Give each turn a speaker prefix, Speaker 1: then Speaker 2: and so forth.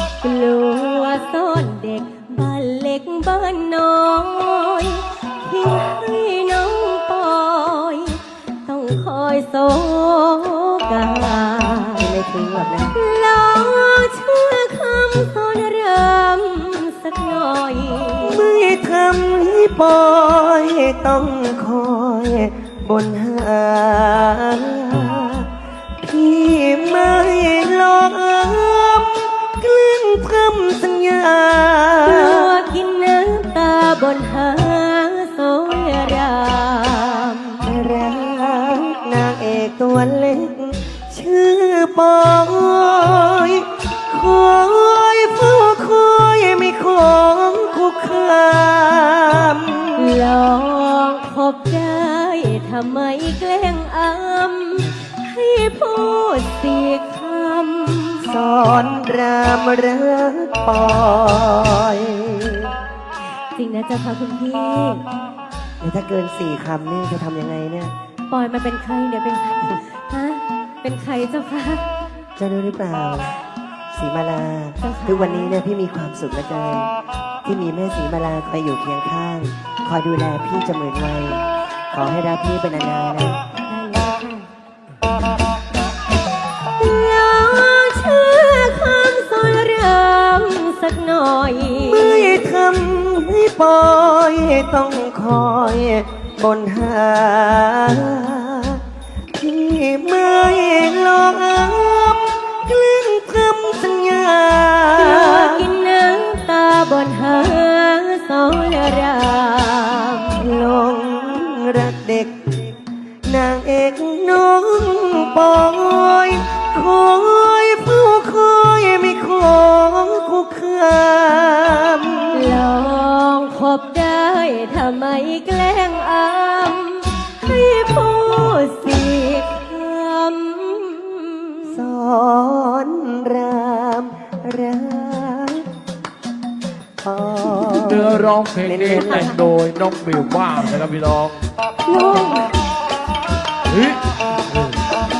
Speaker 1: า
Speaker 2: นน้อยทิ้งให้น้องปอย ต้องคอยโศกา
Speaker 1: ไม่ทิ้งหรอกนะ
Speaker 2: ลองเชื่อคำสอนเรำสักหน่อย
Speaker 1: ไม่ทำให้ปอยต้องคอยบนหา พี่ไม่หลอกกลืนคำสัญญา
Speaker 2: บนหาโซยราม
Speaker 1: รักนางเอกตัวเล็ก ชื่อปอยคอยเฝ้าคอยไม่ของคุกคาม
Speaker 2: ลองพบได้ทำไมแกล้งอำให้พูดสีคำ
Speaker 1: สอนรามรักปอย
Speaker 2: ริงนะเจ้าค่ะคุณพี่
Speaker 1: เดี๋ยวถ้าเกินสี่คำนี่จะทำยังไงเนี่ย
Speaker 2: ปอยมาเป็นใครเนี่ยเป็นใครฮะเป็นใครเจ้าค่ะ
Speaker 1: จะรู้หรือเปล่าสีมาลา
Speaker 2: เจ้าค่ะ
Speaker 1: ทุกวันนี้เนี่ยพี่มีความสุขเหลือเกินที่มีแม่สีมาลาคอยอยู่เคียงข้าง คอยดูแลพี่เสมอวัยขอให้รักพี่เป็นนานๆนะ
Speaker 2: ได้เลยค่ะลองเชื่อคำสอนรำสักหน่อย
Speaker 1: ไม่ทำให้ ปอยต้องคอยบนหาพี่ไม่ลอกกลืนคำสัญญา
Speaker 2: ก,กินน้ำตาบนหาโซลราม
Speaker 1: ลงรักเด็ก นางเอกน้องปอยคอยผู้คอยไม่ขอคุกคา
Speaker 2: บได้ทำไมแกล้งอำให้พูดสิคำ
Speaker 1: สอนรามรักปอย
Speaker 3: เนื้อร้องเพลงนี้แต่งโดยน้องบิวบ้างนะครับพี่น้อง
Speaker 2: ลุง
Speaker 3: เฮ้ย